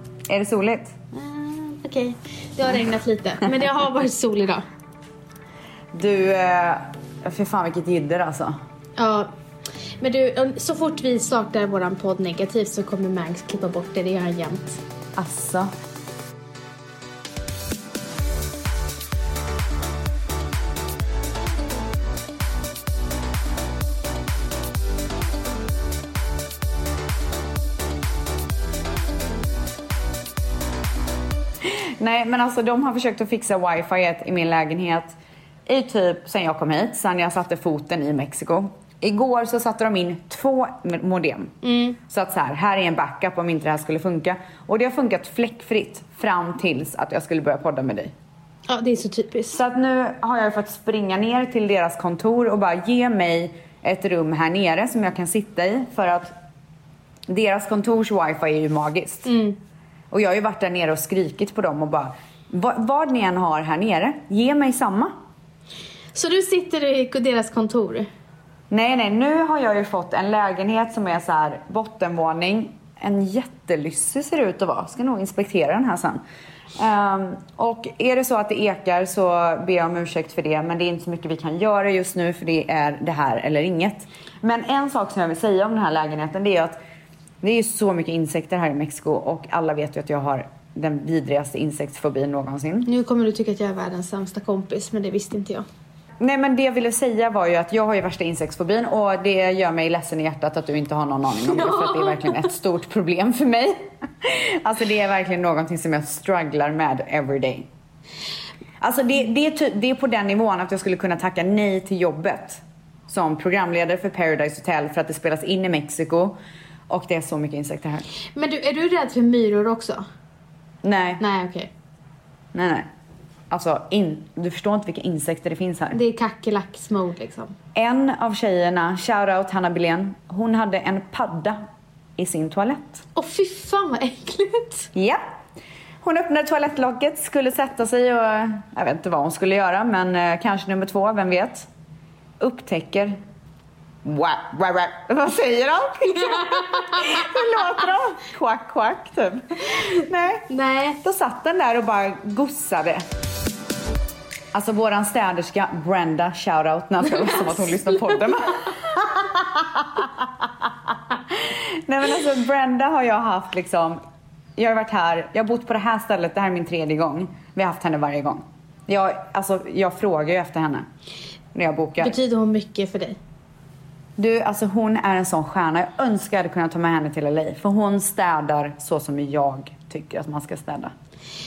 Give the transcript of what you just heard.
Är det soligt? Mm, Okej, det har regnat lite, men det har varit sol idag. Du, eh, fy fan vilket jidder alltså. Ja. Men du, um, så fort vi startar våran podd negativt så kommer Mangs klippa bort det, det gör han jämt. Asså. Nej men alltså de har försökt att fixa wifi i min lägenhet i typ sen jag kom hit, sen jag satte foten i Mexiko. Igår så satte de in två modem. Så att så här, här är en backup om inte det här skulle funka. Och det har funkat fläckfritt fram tills att jag skulle börja podda med dig. Ja, det är så typiskt. Så att nu har jag ju fått springa ner till deras kontor och bara ge mig ett rum här nere som jag kan sitta i för att deras kontors wifi är ju magiskt. Och jag har ju varit där nere och skrikit på dem och bara "Va- vad ni än har här nere, ge mig samma. Så du sitter i deras kontor? Nej, nej, nu har jag ju fått en lägenhet som är så här bottenvåning. En jättelyssig ser det ut att vara. Ska nog inspektera den här sen. Ehm, och är det så att det ekar så ber jag om ursäkt för det. Men det är inte så mycket vi kan göra just nu för det är det här eller inget. Men en sak som jag vill säga om den här lägenheten det är att det är ju så mycket insekter här i Mexiko och alla vet ju att jag har den vidrigaste insektsfobin någonsin. Nu kommer du tycka att jag är världens sämsta kompis, men det visste inte jag. Nej men det jag ville säga var ju att jag har ju värsta insektsfobin och det gör mig ledsen i hjärtat att du inte har någon aning om det för att det är verkligen ett stort problem för mig. Alltså det är verkligen någonting som jag strugglar med every day. Alltså det, det, är typ, det är på den nivån att jag skulle kunna tacka nej till jobbet som programledare för Paradise Hotel för att det spelas in i Mexiko och det är så mycket insekter här. Men du, är du rädd för myror också? Nej, nej, Nej, okej. nej. Alltså in, du förstår inte vilka insekter det finns här. Det är kackerlacksmode liksom. En av tjejerna, shoutout Hanna Billén, hon hade en padda i sin toalett. Åh fy fan vad äckligt! Ja. Hon öppnade toalettlocket, skulle sätta sig och eh, jag vet inte vad hon skulle göra men eh, kanske nummer två, vem vet? Upptäcker. Wah, wah, wah. Vad säger han? Hur låter han? Quack, quack typ. Nej. Nej. Då satt den där och bara gossade. Alltså våran städerska Brenda, shoutout, när jag som att hon lyssnar på podden. Nej men alltså Brenda har jag haft liksom, jag har varit här, jag har bott på det här stället, det här är min tredje gång. Vi har haft henne varje gång. Jag, alltså, jag frågar ju efter henne när jag bokar. Betyder hon mycket för dig? Du, alltså hon är en sån stjärna. Jag önskar jag hade kunnat ta med henne till LA. För hon städar så som jag tycker att man ska städa.